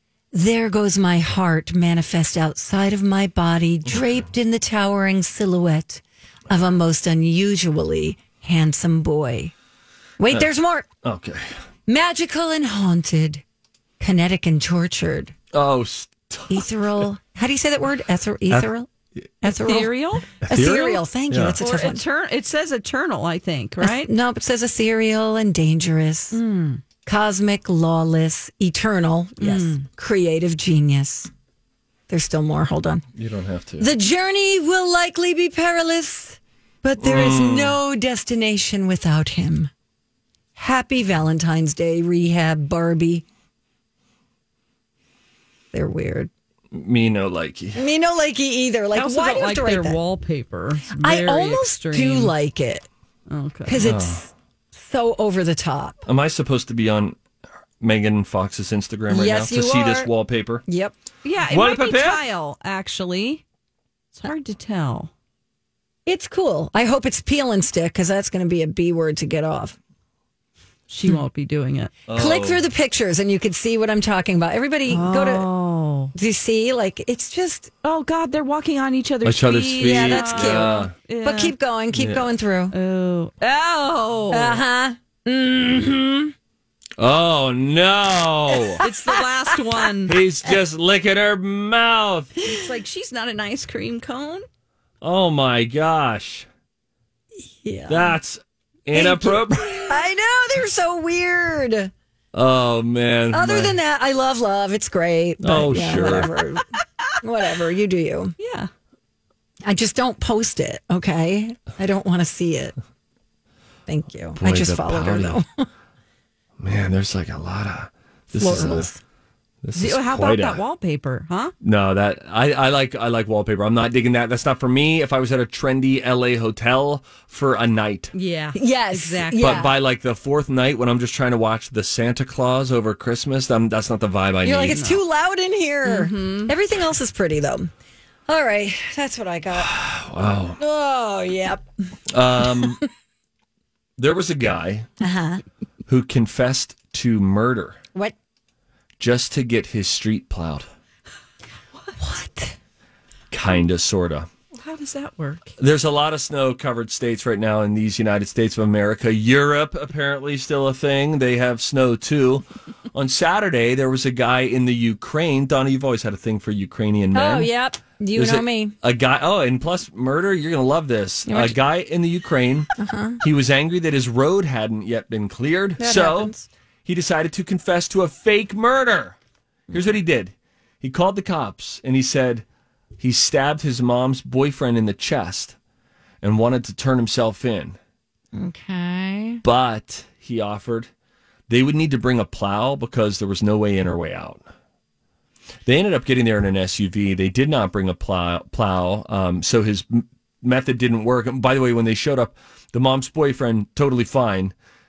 There goes my heart manifest outside of my body, draped in the towering silhouette of a most unusually handsome boy. Uh, Wait, there's more. okay. Magical and haunted, kinetic and tortured, Oh, st- ethereal. How do you say that word? Ether, ethereal? Ethereal? Ethereal? Ethereal. Thank you. Yeah. That's Oh." a Or tough one. etern- it says eternal, I think, right? No, it says ethereal and dangerous, cosmic, lawless, eternal. Yes, creative mm, genius. There's still more. Hold on. You don't have to. The journey will likely be perilous, but there is Mm. no destination without him. Happy Valentine's Day, Rehab Barbie. They're weird. Me no likey. Me no likey either. Like, I also why don't do you like have to their write that? wallpaper. It's I very almost do extreme. like it Okay. because it's so over the top. Am I supposed to be on Megan Fox's Instagram right Yes, now you to see this are. wallpaper? Yep. Yeah, it What might be pepper? tile, actually. It's hard to tell. It's cool. I hope it's peel and stick because that's going to be a B word to get off. She Hmm. won't be doing it. Oh. Click through the pictures and you can see what I'm talking about. Everybody go to. Oh. Do you see? Like, it's just. Oh God, they're walking on each other's, Each other's feet. feet. Yeah, that's cute. Yeah. But keep going. Keep Yeah. going through. Oh. Oh. Uh huh. Oh no! It's the last one. He's just licking her mouth. It's like she's not an ice cream cone. Oh my gosh. Yeah. That's inappropriate. I know they're so weird. Oh man. Other My- than that, I love love. It's great. but Oh, sure. Whatever. whatever. You do you. Yeah. I just don't post it. Okay. I don't want to see it. Thank you. I Boy, just the followed her pouting. though. man, there's like a lot of this is Florals. a, this is How quite about that a- wallpaper, huh? No, that I, I like I like wallpaper. I'm not digging that. That's not for me. If I was at a trendy LA hotel for a night. Yeah. Yes. Exactly. Yeah. But by like the fourth night, when I'm just trying to watch the Santa Claus over Christmas, i that's not the vibe I You're need. like, it's too loud in here. Everything else is pretty though. All right. That's what I got. wow. Oh, yep. Um, there was a guy who confessed to murder Uh-huh. What? just to get his street plowed. What? Kinda, sorta. How does that work? There's a lot of snow covered states right now in these United States of America. Europe apparently still a thing. They have snow too. On Saturday, there was a guy in the Ukraine. Donna, you've always had a thing for Ukrainian men. Oh, yep. You There's know a, me. A guy. Oh, and plus murder. You're gonna love this. A guy in the Ukraine. Uh-huh. He was angry that his road hadn't yet been cleared, so he decided to confess to a fake murder. Here's what he did. He called the cops and he said he stabbed his mom's boyfriend in the chest and wanted to turn himself in. Okay. But he offered they would need to bring a plow because there was no way in or way out. They ended up getting there in an SUV. They did not bring a plow, plow um, so his m- method didn't work. And by the way, when they showed up, the mom's boyfriend totally fine.